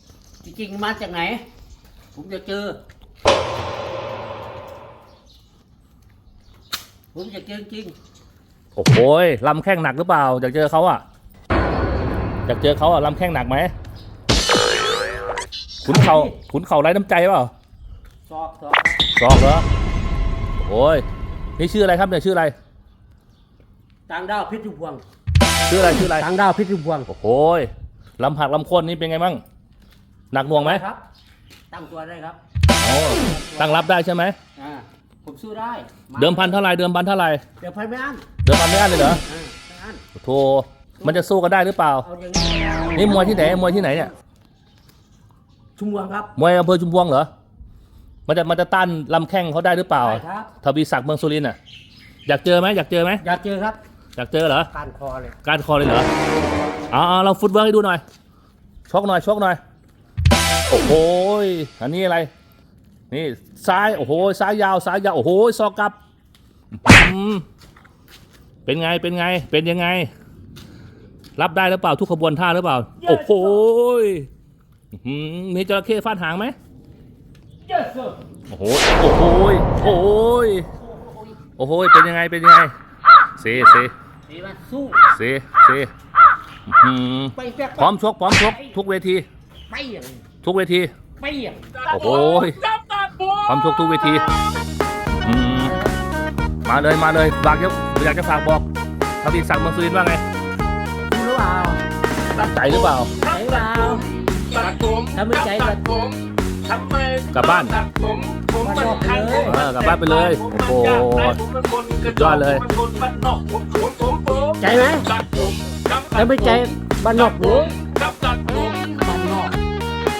จริงๆมาจากไหน ผมจะเจอ ผมจะเจอจริงโอ้โหยลำแข้งหนักหรือเปล่าอยากเจอเขาอะอยากเจอเขาอะลำแข้งหนักไหมขุนเขาขุนเขาไร้น้ำใจเปล่าซอกซอกซอกเหรอโอ้ยนี่ชื่ออะไรครับเนี่ยชื่ออะไร ต่างดาวเพชรชุมพวง ชื่ออะไรชื่ออะไรต่างดาวเพชรชุมพวงโอ้โหยลำหักลำโคนนี่เป็นไงบ้างหนักหน่วงไหมครับ ตั้งตัวได้ครับโอ้ตั้งรับได้ใช่ไหมอ่าผมสู้ได้าเดิมพันเท่าไหร่เดิมพันเท่าไหร่เดิมพันไม่อั้นเดิมพันไม่อั้นเลยเหรออ่าไม่อั้นโธ่มันจะสู้กันได้หรือเปล่า เอาอย่างนี้นี่มวยที่ไหนมวยที่ไหนเนี่ยชุมพวงครับ มวยอำเภอชุมพวงเหรอมันจะมันจะต้านลำแข้งเขาได้หรือเปล่าได้ครับ ทวีศักดิ์เมืองสุรินทร์น่ะอยากเจอไหมอยากเจอไหมอยากเจอครับ อยากเจอเหรอการคอเลยการคอเลยเหรอเอาเอาเราฟุตเวิร์กให้ดูหน่อย ชกหน่อย ชกหน่อย โอ้โหยอันนี้อะไร นี่ซ้าย โอ้โหซ้ายยาว ซ้ายยาว โอ้โหซอกกลับอืมเป็นไง เป็นไง เป็นยังไง รับได้หรือเปล่า ทุกขบวนท่าหรือเปล่า โอ้โหยอื้อหือมีจระเข้ฟาดหางไหมเยอะเโอ้โห โอ้โหยโอ้โหยโอ้โหยเป็นยังไง เป็นยังไงเซเซ ดีมาสู้เซเซอื้อหือไปเปียกพร้อมชกพร้อมชกทุกเวที ไปอย่างทุกเวที ไปอย่างโอ้โหยพร้อมชกทุกเวทีอืมมาเลยมาเลยฝากอยากอยากจะฝากบอกทวีศักดิ์เมืองสุรินทร์ว่าไงรู้หรือเปล่าตั้งใจหรือเปล่าใจหรือเปล่า ตัดผม ถ้าไม่ใจก็ตัดผม ทำไมกลับบ้านตัดผมผมมันคันเออกลับบ้านไปเลยโอ้โหผมเป็นคนกระสุดยอดเลย ผมเป็นคนบ้านนอกผมผมผมผมใจไหม ตัดผมครับถ้าไม่ใจบ้านนอกหรือ ครับตัดผมบ้านนอก